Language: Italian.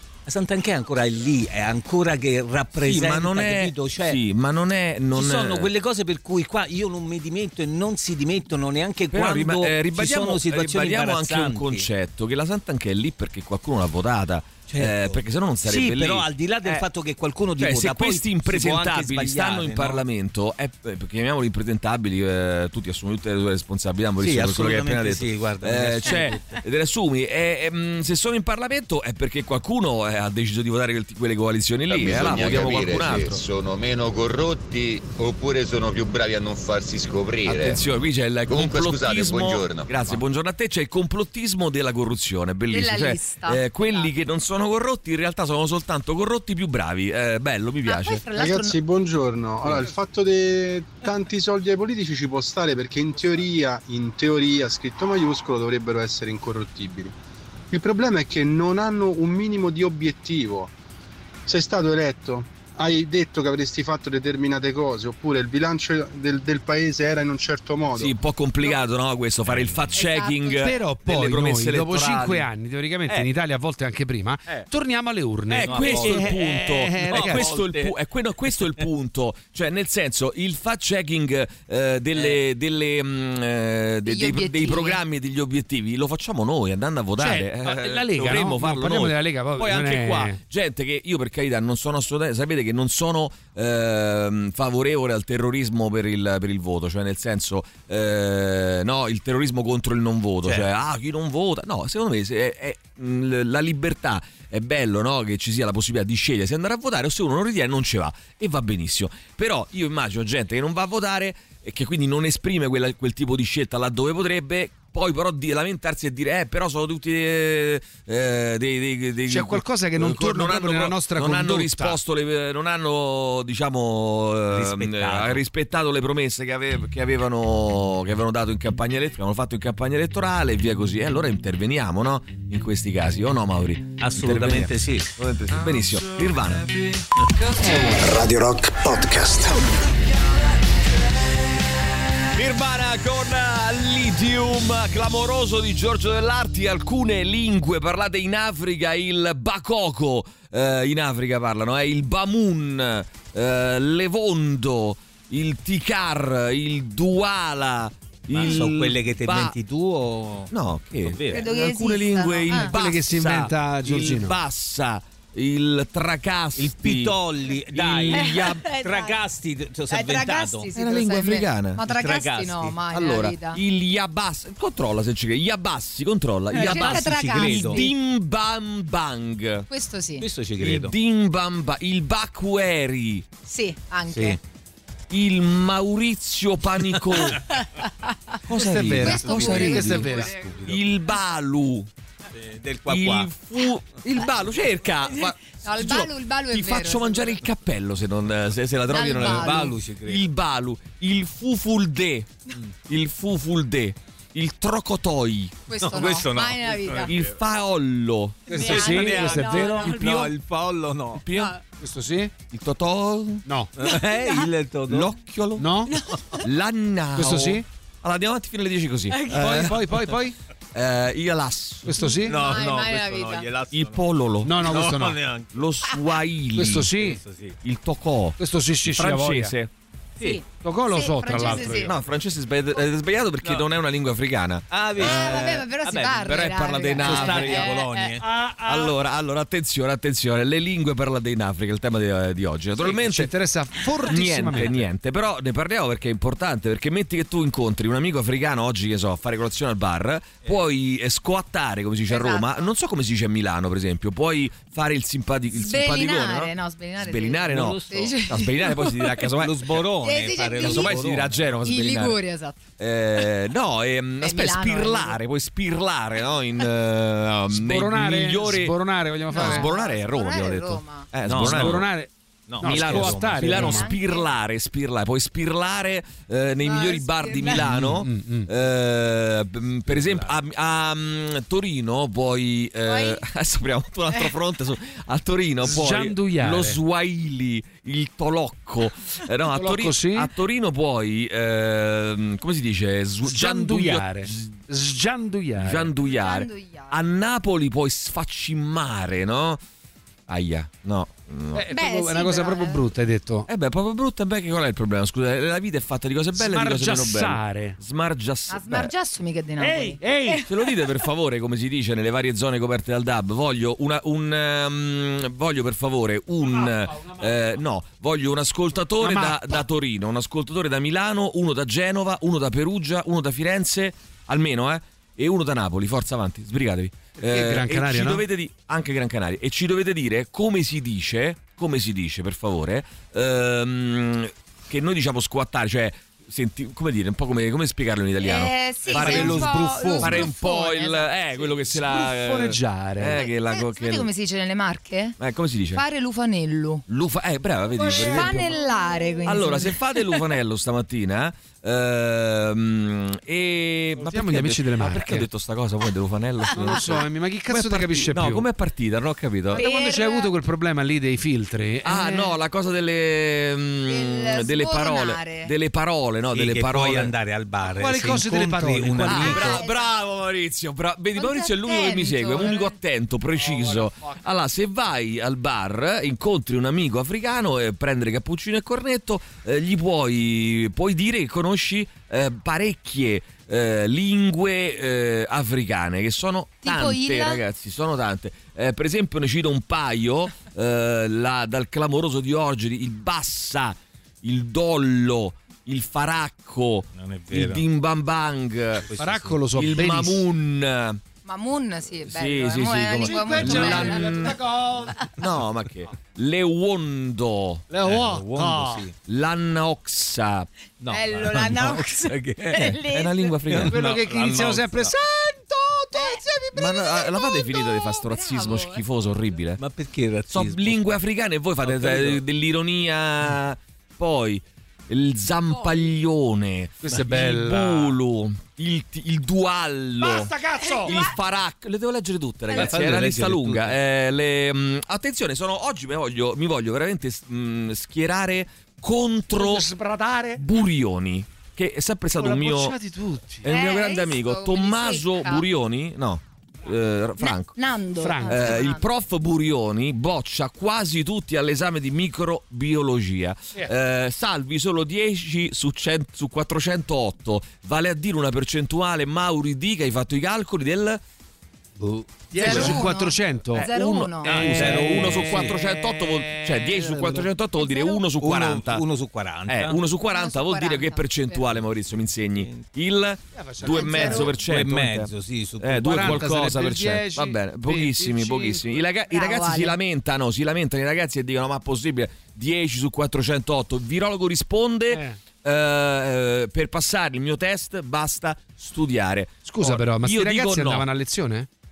La Sant'Anchè è ancora lì, è ancora che Sì, rappresenta, ma non è, capito? Cioè, sì, ma non è, Eh, non ci sono è- quelle cose per cui qua io non mi dimetto e non si dimettono neanche Però riba- quando eh, ci sono ribadiamo, situazioni ribadiamo anche un imbarazzanti. concetto che la Sant'Anchè è lì perché qualcuno l'ha votata eh, Certo. perché sennò non sarebbe Sì, lì però al di là del Eh, fatto che qualcuno di cioè, se vota, poi questi si può anche impresentabili stanno in sbagliare, no? Parlamento è- eh, chiamiamoli impresentabili eh, tu ti assumi tutte le tue responsabilità Maurizio, Sì, per quello che hai appena assolutamente detto sì, guarda, mi Eh, assumo cioè te le assumi e, e, mh, se sono in Parlamento è perché qualcuno eh, ha deciso di votare quel- quelle coalizioni lì e allora votiamo qualcun altro sono meno corrotti oppure sono più bravi a non farsi scoprire. Attenzione, qui c'è il Comunque, complottismo. scusate, buongiorno. Grazie, Ma- buongiorno a te. C'è il complottismo della corruzione, bellissimo. Della Cioè, lista. eh, quelli che non sono corrotti in realtà sono soltanto corrotti più bravi. Eh, bello, mi Ah, poi piace. fra l'altro Ragazzi, buongiorno. Allora, il fatto dei tanti soldi ai politici ci può stare perché in teoria, in teoria, scritto maiuscolo, dovrebbero essere incorruttibili. Il problema è che non hanno un minimo di obiettivo. Sei stato eletto, hai detto che avresti fatto determinate cose, oppure il bilancio del, del paese era in un certo modo. Sì, un po' complicato, no? Questo fare il fact checking Esatto. Però delle poi promesse noi, dopo elettorali. 5 anni, teoricamente Eh. in Italia, a volte anche prima, Eh. torniamo alle urne. Eh, No, a questo è il volte. punto. Eh, No, ragazzi. questo, è il pu- è quello- questo è il punto. Cioè, nel senso, il fact-checking eh, delle- delle, mh, eh, de- Degli dei, dei obiettivi. programmi e degli obiettivi lo facciamo noi andando a votare. Cioè, Eh, la Lega, dovremmo no? farlo No, parliamo noi. della Lega, poi Poi non anche è- qua, gente che io per carità non sono assolutamente. Sapete che non sono ehm, favorevole al terrorismo per il, per il voto, cioè nel senso, eh, no, il terrorismo contro il non voto, Certo. cioè ah, chi non vota. No, secondo me se- è- è- mh, la libertà è bello no, che ci sia la possibilità di scegliere se andare a votare o se uno non ritiene non ci va e va benissimo. Però io immagino gente che non va a votare e che quindi non esprime quella- quel tipo di scelta laddove potrebbe. Poi però di lamentarsi e dire, eh però sono tutti eh, eh, dei, dei- dei- C'è qualcosa che non torna proprio nella nostra non hanno condotta. risposto, le- eh, non hanno diciamo ehm, Rispettato. eh, rispettato le promesse che, ave- che avevano, che avevano dato in campagna elettorale, che avevano fatto in campagna elettorale e via così. E allora interveniamo, no? In questi casi, o no, Mauri? Assolutamente sì. Interveniamo. Benissimo, Nirvana. Radio Rock Podcast. Nirvana con Lithium, clamoroso di Giorgio Dell'Arti, alcune lingue parlate in Africa, il Bakoko eh, in Africa parlano, eh, il Bamun, eh, Levondo, il Tikar, il Duala, Ma il sono quelle che ti Ba- inventi tu o... No, che? Non vero. Credo che alcune esistano. lingue il Ah. Bassa, Quelle che si inventa Il Giorgino. Bassa, il Tracasti, Il Pitolli, dai, il gli ab- Dai. Tragasti, te lo sei Eh, inventato. Tragasti sì, È una lo lingua sai me- africana. Ma Tragasti Tragasti. no, mai Allora, nella vita. il Yabassi, controlla se ci credi, Yabassi, controlla, Eh, Yabassi. Cerca Abassi ci credo. Tragasti. Dim Bam Bang. Questo sì. Questo ci Il credo. Dim Bam Bang. Il Bacueri. Sì, Sì. anche. Il Maurizio Panicò. Questa è ridi? vera. Questo Questa pure, questa è questo vera. pure. il Balu. Eh, Del qua qua. Ah, Il, fu- il Balu, cerca. Ah, Ma- No, il giuro, Balu- il Balu è Ti vero, faccio mangiare il cappello se, non, se, se la trovi. Dal Non Balu. è Balu ci credo. Il Balu. Il Fufulde. Mm. Il Fufulde. Il Trocotoi. Questo No, no, questo no. mai nella vita. Il Faollo. Questo Neanche, sì, neanche, questo è no, vero. no, Il no. più- No, il pollo no. Ah. Pio- Questo sì? Il Totò. No. Eh, il Totò. L'occhiolo. No? L'annao. Questo sì? Allora andiamo avanti fino alle 10 così. Poi, poi, poi, poi? Eh, il Alas. Questo sì? No, Ecco. Mai, no, mai questo nella no, vita. gliel'asso Il no. Pololo. No, no, questo no. neanche. Lo Swahili. Questo sì? Questo sì. Il Tocò. Questo sì, sì, Il sì, a voglia. francese. Sì. Tocò lo Sì, so, tra francese l'altro. sì. io. No, il francese è sbagli- è sbagliato perché non è una lingua africana. Ah, vedi. Eh, vabbè, ma però si parla. Però è parla dei raga. Napoli, Eh, la eh, ah, eh. Allora, allora, attenzione, attenzione, le lingue parlate in Africa, il tema di, di oggi. Ci Naturalmente interessa Niente, fortissimamente. niente, però ne parliamo perché è importante, perché metti che tu incontri un amico africano oggi, che so, a fare colazione al bar, puoi eh, scoattare, come si dice a Esatto. Roma, non so come si dice a Milano per esempio, puoi fare il, simpati- il simpaticone, Sbelinare, no? no, sbelinare. Sbelinare sì. no. Lo so. No, sbelinare poi si dirà casomai... Lo Eh, sborone. fare sì, sì, lo sì. Casomai si dirà a Genova In sbelinare. Liguria, esatto. Eh, no, ehm, Beh, aspetta, Milano, spirlare, puoi spirlare, no? In, eh, nei Sboronare, migliori... sboronare vogliamo No, fare. sboronare è Roma, abbiamo Sboronare è detto. Roma. Eh, No, sboronare. è Roma. Sboronare. No, No, Milano, scoattare. Milano Roma. spirlare, spirlare, puoi spirlare eh, nei Ah, migliori bar di spirlare. Milano. Mm, mm, mm. Eh, b- per esempio a, a, mm, Torino puoi eh, Puoi? adesso apriamo un altro fronte su- a Torino puoi Sgianduiare. lo Swahili, il Tolocco. Eh, no, a, Tolocco, Tori- sì. a Torino puoi ehm, come si dice? Sgu- Sgianduiare. gianduio- Sgianduiare. Gianduiare. Gianduiare. A Napoli puoi sfacimmare, no? Aia, no. no. Eh, è Beh, proprio- è sì, una cosa però, proprio eh. brutta, hai detto. Eh beh, proprio brutta, beh, che qual è il problema? Scusa, la vita è fatta di cose belle e di cose meno belle. Smargiassare. Ma Smargiassare. smargiasso mica è di Napoli. Ehi, ehi. Se lo dite per favore, come si dice nelle varie zone coperte dal DAB, voglio una- un ehm, voglio per favore un eh, no, voglio un ascoltatore Una da, mappa. da Torino, un ascoltatore da Milano, uno da Genova, uno da Perugia, uno da Firenze, almeno, eh, e uno da Napoli, forza avanti, sbrigatevi. Eh, Perché Gran e Canaria, ci no? dovete di- anche Gran Canaria e ci dovete dire come si dice, come si dice, per favore, ehm, che noi diciamo squattare, cioè senti, come dire, un po' come, come spiegarlo in italiano Eh, sì, Fare sei lo un po' sbruffone. lo fare un po' sbruffone, il esatto. eh, quello che se la Sbruffoneggiare. eh, che la Eh, che- sapete come si dice nelle marche? eh, come si dice Fare l'ufanello. Lufa- eh brava vedi per esempio- Fanellare, quindi. allora se fate l'ufanello stamattina ehm, e Salutiamo ma gli perché ho amici detto- delle ma Marche. perché ho detto sta cosa poi dell'ufanello Non lo so, Amy, ma chi cazzo ti capisce no più? com'è partita non ho capito Per- Da quando c'è avuto quel problema lì dei filtri? Ah eh, no, la cosa delle, mm, Del delle parole, sboronare. delle parole, no, Sì, delle che parole. puoi andare al bar. Quali se cose delle incontri parole? Un Quali- Ah, amico. Bra- eh, bravo Maurizio, bra- vedi Quanto Maurizio è l'unico che mi attento, segue, è un unico veramente. attento, eh. preciso. Allora, se vai al bar, incontri un amico africano e prendere cappuccino e cornetto, eh, gli puoi, puoi dire che conosci eh, parecchie eh, lingue eh, africane, che sono Tipo tante il? ragazzi, sono tante. Eh, per esempio ne cito un paio, eh, la- dal clamoroso di Orgeri, il Bassa, il Dollo, il Faracco, Non è il vero. Dimbambang. Paracco lo so Il benissimo. Mamun. Ma Moon sì, è Sì, bello. eh. sì, Mo sì, è una come- lingua Cinque molto giorni. bella. No, ma che? Lewondo, Leo, oh, Uomo, oh. Eh, sì. Lannaoxa. No, ma- Bello, la no, Nox. sai che è? È una Bellissimo. lingua africana. quello No, che la iniziano nostra. sempre sento te Eh. sei mi Ma no, prendi l'avete secondo!" finito di fare sto razzismo Bravo, eh. schifoso, orribile? Ma perché il So razzismo? lingue africane e voi fate Ho capito. eh, dell'ironia. Poi il zampaglione, Questa è il bella. bulu, il, ti- il duallo. cazzo! Il Eh, faracco, le devo leggere tutte, ragazzi. Eh, È una leggere lista tutte. lunga. Eh, le, mm, attenzione, sono, oggi mi voglio, mi voglio veramente mm, schierare contro sbradare. Burioni, che è sempre stato un mio, Bocciati tutti. è un mio Eh, grande hai amico. visto come li Tommaso secca? Burioni, no, eh, Franco. Na- Nando. Franco. Ah, Eh, il Nando. prof Burioni boccia quasi tutti all'esame di microbiologia, Eh, salvi solo 10 su, 100 su 408, vale a dire una percentuale, Mauri dica, hai fatto i calcoli del... Boh. 10 su Zero. 400. Eh, Zero uno- uno. ah, Eh, zero, uno su eh, 408 vuol- cioè 10 su eh, 408 vuol dire zero- 1 su Uno- 40. Uno su 40. Eh, 1 su 40 Uno su vuol dire 40, che percentuale, Maurizio, mi insegni? Il facciamo Eh, zero. 2,5%. Due e mezzo, sì, su Eh, 2 40 qualcosa sarebbe per il cento. 10, Va bene, pochissimi, 25. pochissimi. I, raga- i Bravo, ragazzi si Ale. lamentano, si lamentano i ragazzi e dicono ma possibile 10 su 408. Il virologo risponde eh, per passare il mio test basta studiare. Scusa Ora, però, ma sti io dico ragazzi no. andavano a lezione?